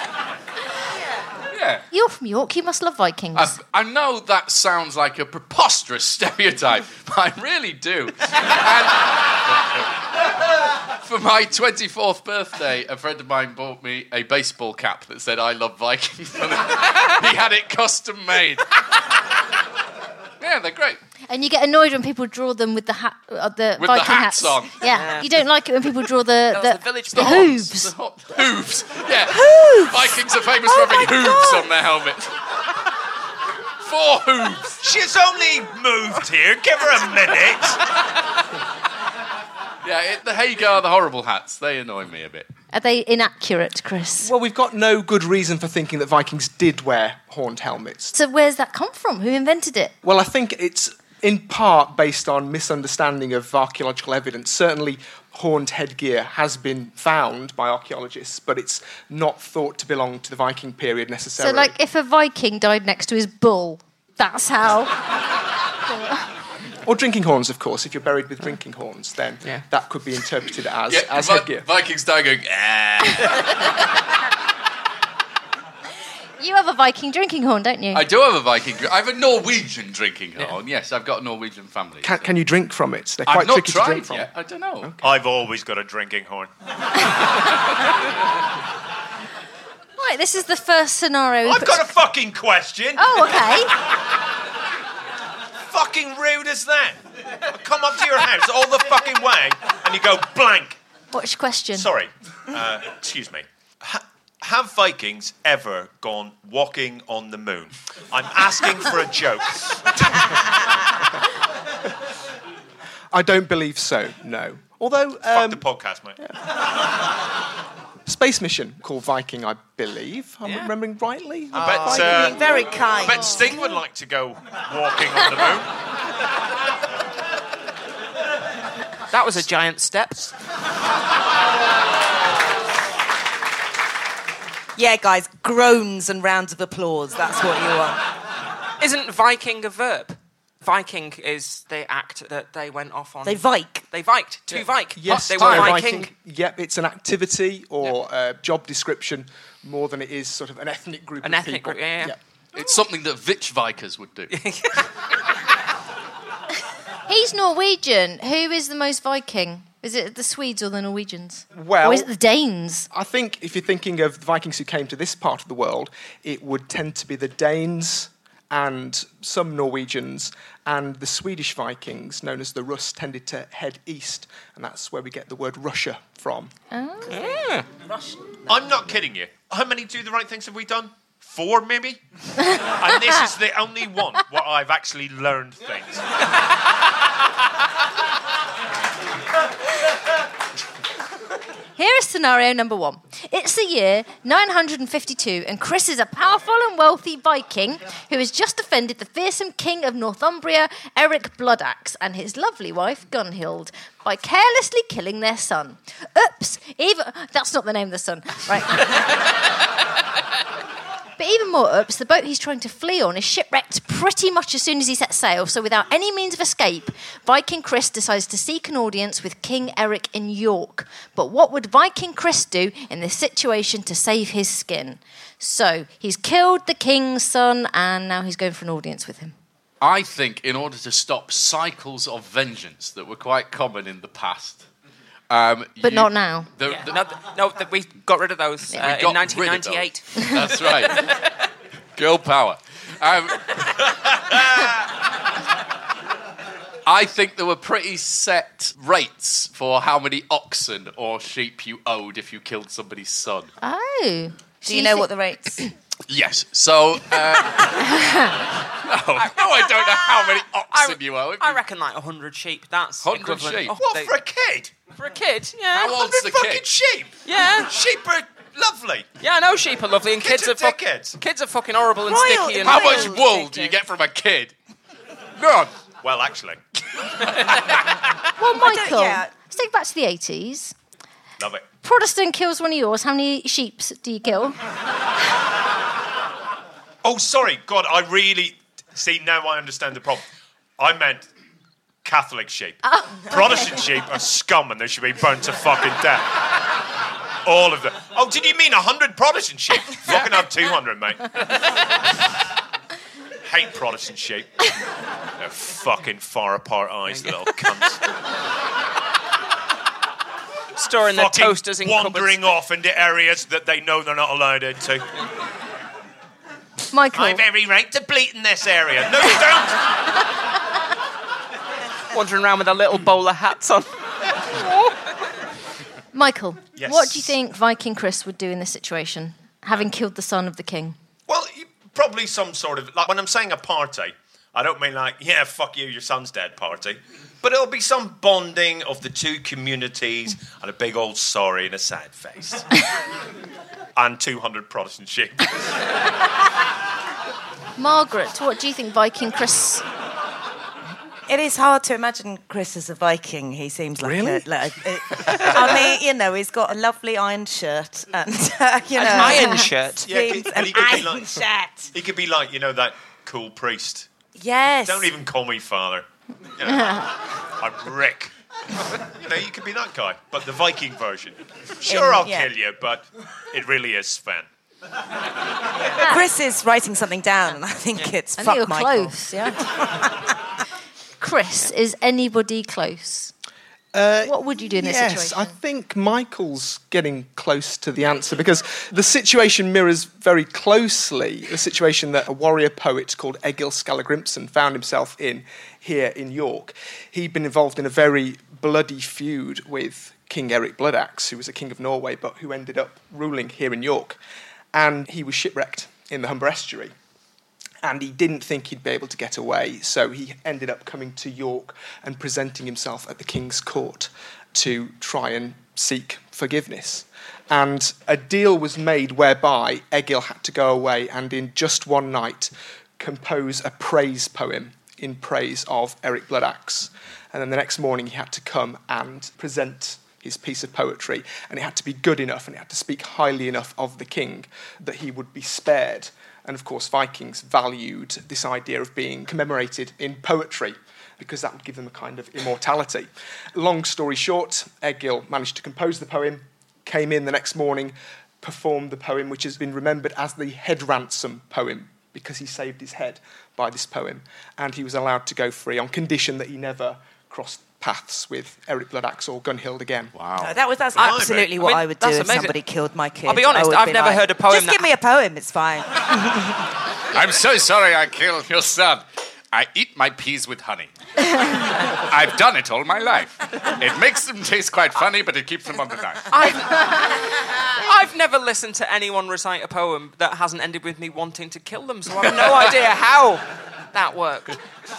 Yeah. You're from York. You must love Vikings. I, I know that sounds like a preposterous stereotype, but I really do. And for my 24th birthday, a friend of mine bought me a baseball cap that said, I love Vikings. on it. he had it custom made. yeah, they're great. And you get annoyed when people draw them with the hat, uh, the With the Viking hats on. Yeah. you don't like it when people draw the the, the hooves. The ho- hooves. Yeah. Hooves. Vikings are famous Oh for having my hooves God. on their helmet. Four hooves. She's only moved here. Give her a minute. Yeah, it, the Hagar, the horrible hats, they annoy me a bit. Are they inaccurate, Chris? Well, we've got no good reason for thinking that Vikings did wear horned helmets. So where's that come from? Who invented it? Well, I think it's in part based on misunderstanding of archaeological evidence. Certainly, horned headgear has been found by archaeologists, but it's not thought to belong to the Viking period So necessarily. like if a Viking died next to his bull, That's how. Or drinking horns, of course. If you're buried with drinking horns, then that could be interpreted as, Yeah, as Vi- headgear. Vikings die going, "Ah." You have a Viking drinking horn, don't you? I do have a Viking. dr- I have a Norwegian drinking horn. Yes, I've got a Norwegian family. Oh. Can, can you drink from it? They're I've quite not tricky tried to drink from. yet. I don't know. I've always got a drinking horn. Right, this is the first scenario. I've got a fucking question. Oh, okay. fucking rude as that. I come up to your house all the fucking way, and you go blank. What's your question? Sorry. Uh, excuse me. Ha- have Vikings ever gone walking on the moon? I'm asking for a joke. I don't believe so. No. Although um, Fuck the podcast, mate. space mission called Viking, I believe. I'm remembering rightly. I bet, uh, Viking. I bet Sting would like to go walking on the moon. That was a giant step. Yeah, guys, groans and rounds of applause. That's what you want. Isn't Viking a verb? Viking is the act that they went off on. They vike. They viked. To vike. Yes, they were time. Viking. Yep, it's an activity or uh, job description more than it is sort of an ethnic group. An of ethnic people. group, yeah, yeah. It's something that Vitch Vikers would do. He's Norwegian. Who is the most Viking? Is it the Swedes or the Norwegians? Well, or is it the Danes? I think if you're thinking of the Vikings who came to this part of the world, it would tend to be the Danes and some Norwegians, and the Swedish Vikings, known as the Rus, tended to head east, and that's where we get the word Russia from. Oh. Hmm. I'm not kidding you. How many do the right things have we done? Four, maybe? and this is the only one where I've actually learned things. Here is scenario number one. It's the year 952, and Chris is a powerful and wealthy Viking who has just defended the fearsome king of Northumbria, Eric Bloodaxe, and his lovely wife, Gunhild, by carelessly killing their son. Oops, even. That's not the name of the son. Right. But even more oops, the boat he's trying to flee on is shipwrecked pretty much as soon as he sets sail, so without any means of escape, Viking Chris decides to seek an audience with King Eric in York. But what would Viking Chris do in this situation to save his skin? So he's killed the king's son and now he's going for an audience with him. I think in order to stop cycles of vengeance that were quite common in the past. Um, But you- not now. the- Yeah. the- No, th- no th- we got rid of those uh, We in got rid of 1998. those. That's right. Girl power. Um, I think there were pretty set rates for how many oxen or sheep you owed if you killed somebody's son. Oh. Do you know what the rates? Yes. So. Uh, no, no, I don't know how many oxen you owe. I reckon like 100 sheep. That's 100 equivalent. sheep? Oh, What, they- for a kid? for a kid? Yeah. How old's 100 the fucking kid? sheep? Yeah. Sheep are lovely. Yeah, I know sheep are lovely and kids, Kids are are fuck- dickheads. kids are fucking horrible and Royal- sticky. And How Royal much wool do you get from a kid? None. Well, actually, Well, Michael, yeah. let's take it back to the 80s. love it. Protestant kills one of yours. How many sheep do you kill? Oh, sorry, God, I really see now. I understand the problem. I meant Catholic sheep. Protestant sheep are scum, and they should be burnt to fucking death. All of them. Oh, did you mean hundred Protestant sheep? fucking have two hundred, mate. Hate Protestant sheep. They're fucking far apart eyes, Oh, little cunts. Storing their fucking toasters in wandering cupboards. off into areas that they know they're not allowed into. Michael. I've every right to bleat in this area. No, you don't. Wandering around with their little bowler hats on. Michael, Yes. what do you think Viking Chris would do in this situation, having killed the son of the king? Well, you- probably some sort of like when I'm saying a party, I don't mean like yeah, fuck you, your son's dead party, but it'll be some bonding of the two communities and a big old sorry and a sad face, and 200 Protestant sheep. Margaret, what do you think Viking Chris? It is hard to imagine Chris as a Viking. He seems like Really? a. Like a- I mean, Uh, you know, he's got a lovely iron shirt and, uh, you know. An iron shirt. Yeah, seems and an he could be iron like- shirt. He could be like you know that cool priest Yes. Don't even call me father. You know, I'm Rick. you know, you could be that guy, but the Viking version. Sure, In- I'll yeah. kill you, but it really is Sven. Chris is writing something down, and I think it's I fuck think you're Michael. close, yeah. Chris, is anybody close? Uh, what would you do in this yes, situation? I think Michael's getting close to the answer because the situation mirrors very closely the situation that a warrior poet called Egil Skallagrimsson found himself in here in York. He'd been involved in a very bloody feud with King Eric Bloodaxe, who was a king of Norway but who ended up ruling here in York. And he was shipwrecked in the Humber estuary and he didn't think he'd be able to get away, so he ended up coming to York and presenting himself at the king's court to try and seek forgiveness. And a deal was made whereby Egil had to go away and in just one night compose a praise poem in praise of Eric Bloodaxe. And then the next morning he had to come and present his piece of poetry, and it had to be good enough and it had to speak highly enough of the king that he would be spared. And of course, Vikings valued this idea of being commemorated in poetry because that would give them a kind of immortality. Long story short, Egil managed to compose the poem, came in the next morning, performed the poem, which has been remembered as the head ransom poem because he saved his head by this poem. And he was allowed to go free on condition that he never crossed paths with Eric Bloodaxe or Gunhild again. Wow. No, that was that's Blimey. absolutely I what mean, I would do that's if amazing. somebody killed my kid. I'll be honest, I would I've be never like, heard a poem Just that- give me a poem. It's fine. I'm so sorry I killed your son. I eat my peas with honey. I've done it all my life. It makes them taste quite funny, but it keeps them on the knife. I've never listened to anyone recite a poem that hasn't ended with me wanting to kill them, so I have no idea how that worked.